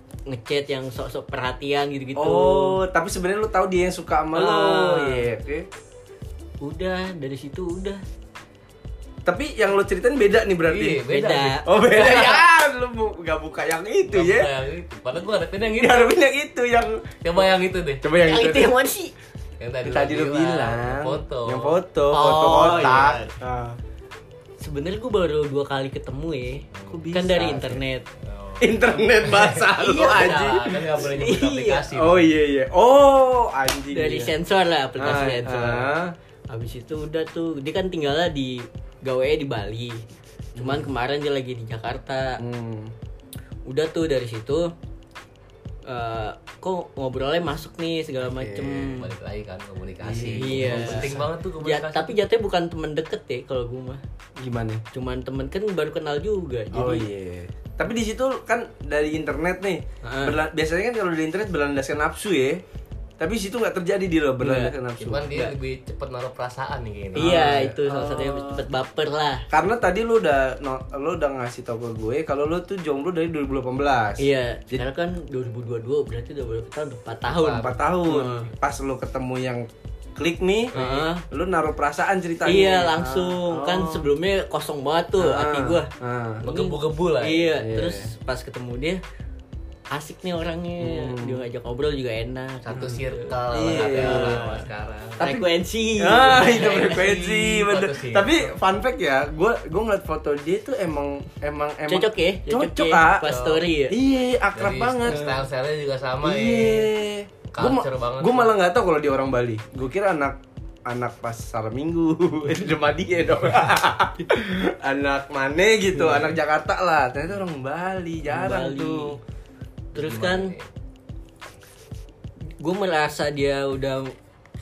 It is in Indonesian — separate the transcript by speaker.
Speaker 1: ngechat yang sok-sok perhatian gitu-gitu.
Speaker 2: Oh, tapi sebenarnya lu tahu dia yang suka sama lo.
Speaker 1: Ah.
Speaker 2: Iya, oke.
Speaker 1: Udah dari situ udah.
Speaker 2: Tapi yang lo ceritain beda nih berarti.
Speaker 3: Iya, beda.
Speaker 1: Beda.
Speaker 2: Oh, beda ya. Lu bu- nggak buka yang itu
Speaker 3: Nggak
Speaker 2: ya.
Speaker 3: buka yang itu. Padahal gue harapin yang itu.
Speaker 2: harapin yang itu yang
Speaker 3: Coba yang itu deh.
Speaker 2: coba yang,
Speaker 1: Yang
Speaker 2: itu.
Speaker 1: itu yang mana sih?
Speaker 3: Yang tadi,
Speaker 2: Tadi lu bilang.
Speaker 3: Foto.
Speaker 2: Yang foto,
Speaker 1: Oh,
Speaker 2: foto kotak.
Speaker 1: iya.
Speaker 2: Ah.
Speaker 1: Sebenarnya gue baru dua kali ketemu ya.
Speaker 2: Kok bisa
Speaker 1: Kan dari internet.
Speaker 3: Oh.
Speaker 2: internet bahasa lu
Speaker 1: Iya,
Speaker 2: anjing.
Speaker 3: Nah, kan nggak boleh nyebut
Speaker 1: Iya.
Speaker 3: aplikasi.
Speaker 2: Oh iya iya. Oh anjing.
Speaker 1: dari
Speaker 2: iya.
Speaker 1: sensor lah aplikasi
Speaker 2: Ah,
Speaker 1: sensor
Speaker 2: ah.
Speaker 1: habis itu udah tuh dia kan tinggalnya di gawe di Bali cuman kemarin dia lagi di Jakarta
Speaker 2: Hmm.
Speaker 1: udah tuh dari situ eh, kok ngobrolnya masuk nih segala macem
Speaker 3: Balik lagi kan komunikasi.
Speaker 1: Iya.
Speaker 3: Penting banget tuh
Speaker 1: Ya,
Speaker 3: komunikasi.
Speaker 1: tapi jatuhnya bukan temen deket ya kalau gue mah
Speaker 2: Gimana?
Speaker 1: cuman temen kan baru kenal juga jadi
Speaker 2: Oh iya. Tapi di situ kan dari internet nih. Berla- biasanya kan kalau di internet berlandaskan nafsu ya. Tapi situ nggak terjadi di lo berlandaskan nafsu.
Speaker 3: Cuman dia lebih cepet naruh perasaan nih kayaknya.
Speaker 1: iya
Speaker 2: Oh,
Speaker 1: itu salah satunya cepet baper lah
Speaker 2: Karena tadi lu udah no- lu udah ngasih tau ke gue kalau lu tuh jomblo dari 2018.
Speaker 1: iya sekarang kan 2022 berarti udah berapa tahun 4 tahun
Speaker 2: 4 tahun.
Speaker 1: Hmm.
Speaker 2: Pas lu ketemu yang klik nih,
Speaker 1: Heeh.
Speaker 2: lu naruh perasaan ceritanya.
Speaker 1: Iya langsung
Speaker 2: Ah,
Speaker 1: kan
Speaker 2: oh.
Speaker 1: sebelumnya kosong banget tuh
Speaker 2: Ah,
Speaker 1: hati gua.
Speaker 2: ah.
Speaker 3: Menggebu-gebu lah. ya.
Speaker 1: Iya,
Speaker 2: Iya.
Speaker 1: terus pas ketemu dia asik nih orangnya,
Speaker 2: Hmm.
Speaker 1: dia ngajak ngobrol juga enak.
Speaker 3: Satu circle
Speaker 2: Iya.
Speaker 3: ada orang sekarang.
Speaker 2: Tapi-
Speaker 1: Frekuensi.
Speaker 2: Ah, itu
Speaker 3: Frekuensi,
Speaker 2: frekuensi bener. Tapi fun fact ya, gue gue ngeliat foto dia tuh emang emang emang
Speaker 1: Cocok ya,
Speaker 2: Cocok,
Speaker 1: ya,
Speaker 2: ah.
Speaker 1: pas story ya.
Speaker 2: Iya, akrab
Speaker 3: Dari
Speaker 2: banget.
Speaker 3: Style-style juga sama ya.
Speaker 2: Iya. Gue
Speaker 3: banget
Speaker 2: gue malah nggak tahu kalau dia orang Bali. Gue kira anak anak pasar minggu itu cuma dia dong anak mana gitu anak Jakarta lah ternyata orang Bali jarang
Speaker 1: Bali.
Speaker 2: tuh
Speaker 1: Terus
Speaker 3: Gimana?
Speaker 1: kan gue merasa dia udah